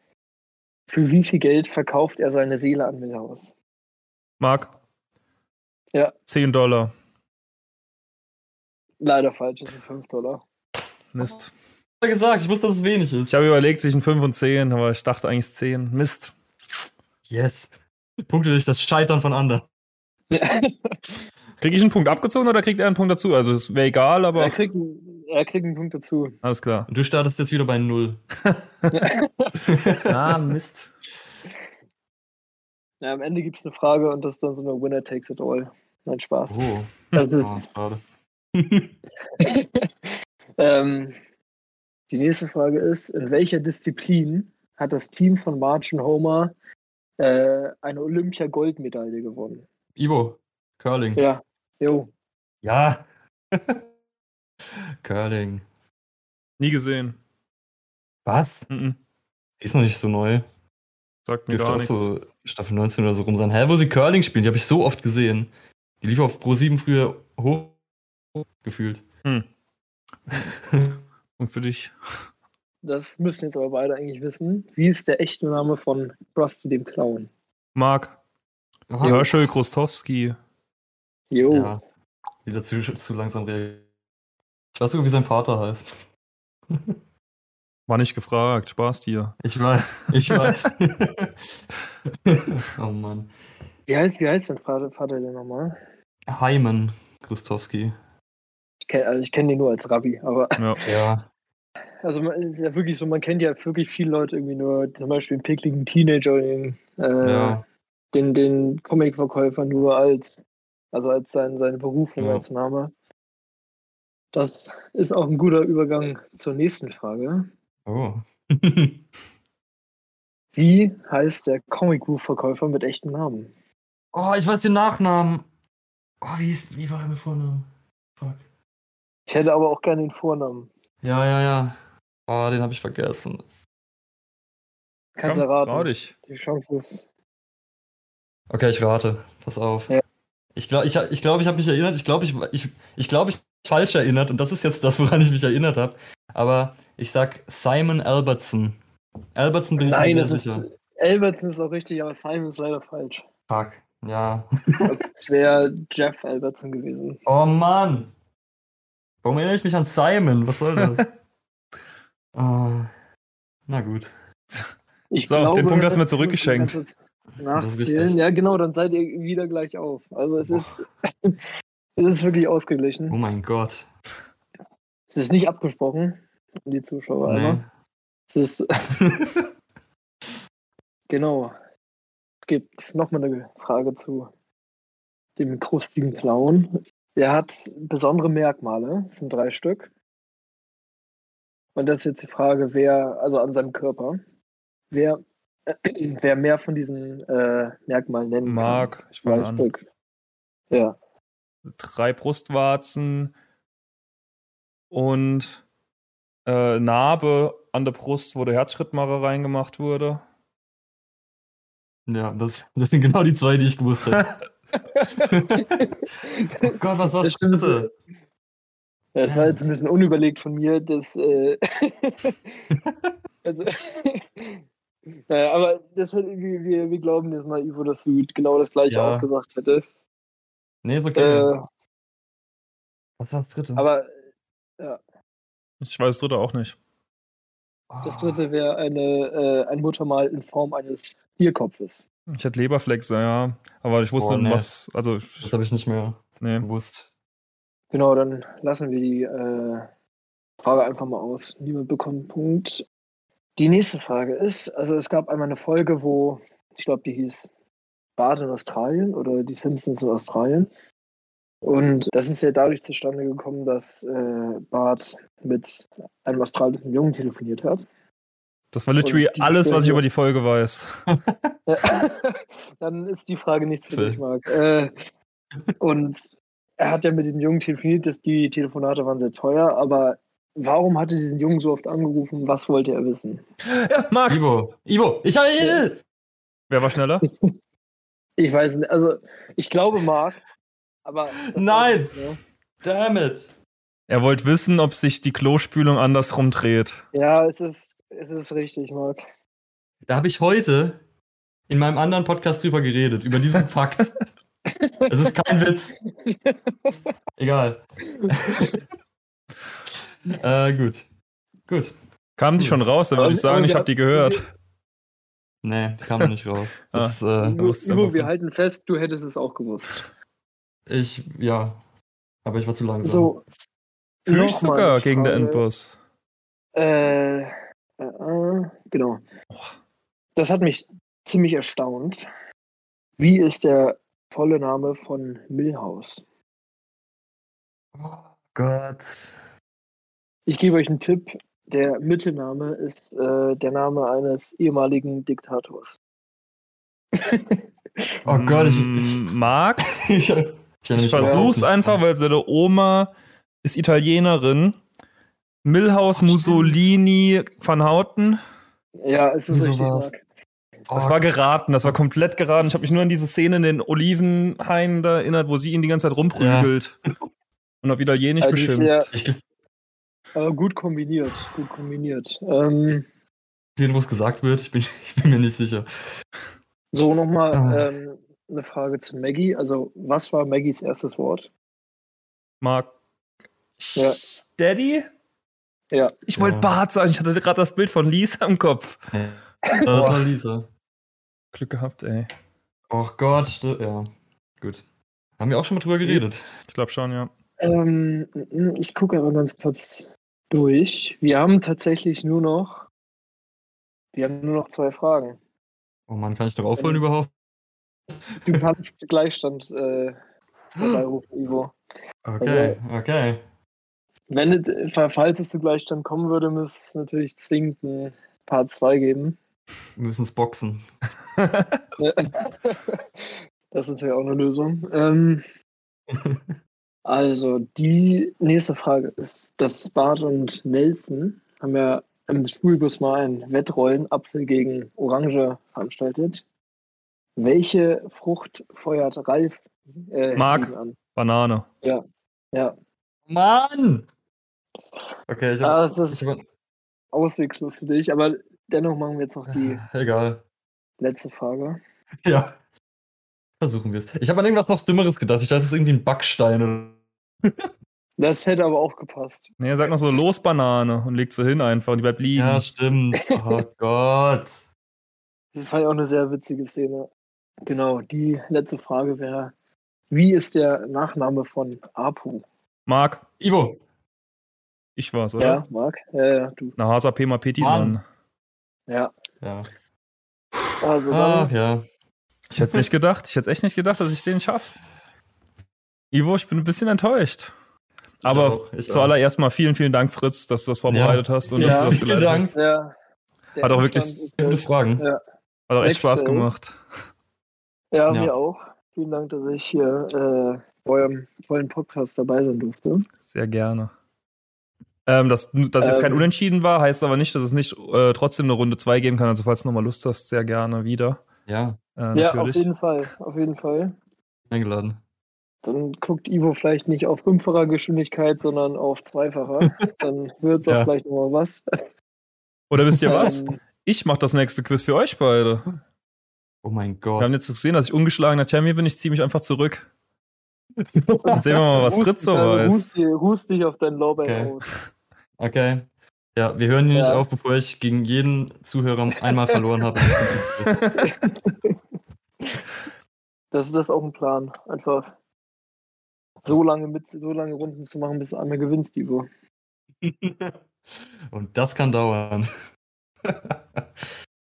Für wie viel Geld verkauft er seine Seele an Milhouse? Marc? Ja. 10 Dollar. Leider falsch, das sind 5 Dollar. Mist. Ich hab gesagt, ich wusste, dass es wenig ist. Ich habe überlegt zwischen 5 und 10, aber ich dachte eigentlich 10. Mist. yes. Punkte durch das Scheitern von anderen. Kriege ich einen Punkt abgezogen oder kriegt er einen Punkt dazu? Also es wäre egal, er, aber kriegt, einen- er kriegt einen Punkt dazu. alles klar. Und du startest jetzt wieder bei Null. Ah, Mist. Ja, am Ende gibt es eine Frage und das ist dann so eine Winner takes it all. Nein, Spaß. Oh, Das ist, oh schade. ähm, die nächste Frage ist: In welcher Disziplin hat das Team von Marge und Homer äh, eine Olympia-Goldmedaille gewonnen? Ivo, Curling. Ja, jo. Ja. Curling. Nie gesehen. Was? Mhm. Die ist noch nicht so neu. Sagt mir Dürfte gar auch nichts. so Staffel 19 oder so rum sein. Hä, wo sie Curling spielen? Die habe ich so oft gesehen. Die lief auf Pro 7 früher hoch gefühlt. Und für dich. Das müssen jetzt aber beide eigentlich wissen. Wie ist der echte Name von Krusty dem Clown? Marc. Aha. Oh. Herschel Krostowski. Jo. Ja. Wieder zu, zu langsam reagiert. Ich weiß sogar, wie sein Vater heißt. War nicht gefragt. Spaß dir. Ich weiß, ich weiß. oh Mann. Wie heißt, wie heißt dein Vater, Vater denn nochmal? Heimen Christowski. Ich kenne also ich kenn den nur als Rabbi, aber Ja. Ja. Also man es ist ja wirklich so, man kennt ja wirklich viele Leute irgendwie nur, zum Beispiel den pickligen Teenager, oder den, äh, ja. den, den Comic-Verkäufer nur als, also als sein, seine Berufung, Ja. als Name. Das ist auch ein guter Übergang zur nächsten Frage. Oh. Wie heißt der Comic-Buch-Verkäufer mit echtem Namen? oh, ich weiß den Nachnamen. Oh, wie, ist, wie war er mit Vornamen? Fuck. Ich hätte aber auch gerne den Vornamen. Ja, ja, ja. Oh, den habe ich vergessen. Kannst Komm, erraten. trau dich. Die Chance ist. Okay, ich rate. Pass auf. Ja. Ich glaube, ich, ich, glaub, ich habe mich erinnert. Ich glaube, ich, ich, ich, glaub, ich hab mich falsch erinnert. Und das ist jetzt das, woran ich mich erinnert habe. Aber ich sag Simon Albertson. Albertson bin ich Nein, mir das sehr ist. sicher. Albertson ist auch richtig, aber Simon ist leider falsch. Fuck. Ja. Das wäre Jeff Albertson gewesen. Oh Mann. Warum erinnere ich mich an Simon? Was soll das? oh. Na gut. Ich So, den Punkt hast du mir zurückgeschenkt. ich muss die ganze Zeit Das ist Nachzählen. richtig. Ja, genau, dann seid ihr wieder gleich auf. Also es Boah. ist, es ist wirklich Oh ausgeglichen. mein Gott. Es ist nicht abgesprochen, an die Zuschauer, ne? Nee. aber es ist genau. Es gibt nochmal eine Frage zu dem krustigen Clown. Der hat besondere Merkmale, es sind drei Stück. Und das ist jetzt die Frage, wer, also an seinem Körper, wer, wer mehr von diesen äh, Merkmalen nennen kann. Marc, ich Drei fange an. Stück. Ja. drei Brustwarzen und äh, Narbe an der Brust, wo der Herzschrittmacher reingemacht wurde. Ja, das, das sind genau die zwei, die ich gewusst hätte. oh Gott, was Das war's? stimmt, Ja, Es war Ja. jetzt ein bisschen unüberlegt von mir, dass. Äh, also, naja, aber das hat, wir, wir, wir glauben jetzt mal, Ivo, dass du genau das gleiche Ja. Genau. auch gesagt hätte. Nee, ist okay. Äh, was war das dritte? aber Ich weiß das dritte auch nicht. Oh. das dritte wäre eine, äh, ein Muttermal in Form eines Bierkopfes. Ich hatte Leberflex, ja, aber ich wusste Boah, nee. was. Also, ich- Das habe ich nicht mehr nee. gewusst. Genau, dann lassen wir die äh, Frage einfach mal aus. Niemand bekommt einen Punkt. Die nächste Frage ist, also es gab einmal eine Folge, wo, ich glaube, die hieß Bart in Australien oder die Simpsons in Australien. Und das ist ja dadurch zustande gekommen, dass äh, Bart mit einem australischen Jungen telefoniert hat. Das war literally Und die alles, was ich Folge- über die Folge weiß. Dann ist die Frage nichts für Phil. dich, Marc. Äh, und er hat ja mit dem Jungen telefoniert, dass die Telefonate waren sehr teuer, aber warum hat er diesen Jungen so oft angerufen? Was wollte er wissen? Ja, Marc! Ivo, Ivo, ich habe. Wer war schneller? Ich weiß nicht, also ich glaube Marc, aber. das weiß Nein! ich ne? nicht, Damn it. Er wollte wissen, ob sich die Klospülung andersrum dreht. ne? Ja, es ist, es ist richtig, Marc. Da habe ich heute in meinem anderen Podcast drüber geredet, über diesen Fakt. Es ist kein Witz. Egal. äh, gut. Gut. Kamen die schon Hm. raus? Dann würde Aber- Also, ich sagen, aber ich wir- habe die gehört. Nee, die kam noch nicht raus. Ah. Das, äh, Da musst du Ivo, einfach wir so- halten fest, du hättest es auch gewusst. ich, ja. Aber ich war zu langsam. So. Fühle ich nochmal sogar eine gegen den Frage. Endboss. Äh, äh, äh, genau. Das hat mich ziemlich erstaunt. Wie ist der volle Name von Milhouse? Oh Gott. Ich gebe euch einen Tipp. Der Mittelname ist äh, der Name eines ehemaligen Diktators. Oh Gott, ich, ich, Mm, Marc, ich, ich, ich versuch's Oh einfach, weil seine Oma ist Italienerin. Milhouse, stimmt. Mussolini, Van Houten. Ja, es ist Wieso richtig. war's? Marc. Oh, Das war geraten, das war komplett geraten. Ich habe mich nur an diese Szene in den Olivenhainen da erinnert, wo sie ihn die ganze Zeit rumprügelt. Und auf Italienisch Äh, die ist beschimpft. Ich Aber gut kombiniert, gut kombiniert. Ähm, gesehen, wo es gesagt wird. Ich bin, ich bin mir nicht sicher. so nochmal Ah. ähm, eine Frage zu Maggie. Also, was war Maggies erstes Wort? Marc. Ja. Daddy? Ja. Ich wollte Ja. Bart sagen, ich hatte gerade das Bild von Lisa im Kopf. Das war Lisa. Glück gehabt, ey. Oh Gott, sti- ja. Gut. Haben wir auch schon mal drüber geredet. Ich glaube schon, ja. Ähm, ich gucke aber ganz kurz durch. Wir haben tatsächlich nur noch. Wir haben nur noch zwei Fragen. Oh Mann, kann ich noch aufholen Ähm, überhaupt? Du kannst Gleichstand äh, herbeirufen, Ivo. Okay, okay. Wenn, es- äh, falls es zu Gleichstand kommen würde, müsste es natürlich zwingend ein Part 2 geben. Wir müssen es boxen. Das ist natürlich auch eine Lösung. Ähm, also, die nächste Frage ist, dass Bart und Nelson haben ja im Schulbus mal ein Wettrollen Apfel gegen Orange veranstaltet. Welche Frucht feuert Ralf äh, Mark. Hingegen an? Banane. Ja, Mann! Okay, ich hab, ah, das ist ich hab, auswegslos für dich, aber dennoch machen wir jetzt noch die Ah, Egal. letzte Frage. Ja. Versuchen wir es. Ich habe an irgendwas noch Dümmeres gedacht. Ich dachte, es ist irgendwie ein Backstein oder. Das hätte aber auch gepasst. Nee, er sagt noch so, los Banane und legt sie hin einfach und die bleibt liegen. Ja, stimmt. Oh Gott. Das fand ich auch eine sehr witzige Szene. Genau, die letzte Frage wäre, wie ist der Nachname von Apu? Marc, Ivo, ich war's, oder? Ja, Marc? Ja, ja, du. Na, Hasa Pema Petit, Mann. Mann. Ja. Ja. Also Ach Ah, dann, ja. Ich hätte nicht gedacht, ich hätte echt nicht gedacht, dass ich den schaffe. Ivo, ich bin ein bisschen enttäuscht. Aber auch, ich auch. zuallererst mal vielen, vielen Dank, Fritz, dass du das vorbereitet hast und Ja, dass du das vielen geleitet Dank. hast. ja, der Hat auch wirklich Abstand ist Gute jetzt- Fragen. Ja, Hat auch echt Next Spaß Show. gemacht. ja, Ja. mir auch. Vielen Dank, dass ich hier äh, bei eurem tollen Podcast dabei sein durfte. Sehr gerne. Ähm, dass, dass jetzt kein Ähm. Unentschieden war, heißt aber nicht, dass es nicht äh, trotzdem eine Runde 2 geben kann. Also falls du nochmal Lust hast, sehr gerne wieder. Ja, Äh, ja, auf natürlich. jeden Fall, auf jeden Fall. eingeladen. Dann guckt Ivo vielleicht nicht auf fünffacher Geschwindigkeit, sondern auf zweifacher. Dann wird es auch Ja. vielleicht nochmal was. Oder wisst ihr was? Ähm, Ich mache das nächste Quiz für euch beide. Oh mein Wir haben Gott. jetzt gesehen, dass ich ungeschlagener Champion bin. Ich ziehe mich einfach zurück. Dann sehen wir mal, was Hust- Fritz so also weiß. Hust, dich- hust dich auf deinen Lorbeer Okay. aus. Okay. Ja, wir hören hier Ja. nicht auf, bevor ich gegen jeden Zuhörer einmal verloren habe. Das ist das ist auch ein Plan. Einfach so lange mit so lange Runden zu machen, bis einer gewinnt, Ivo. Und das kann dauern.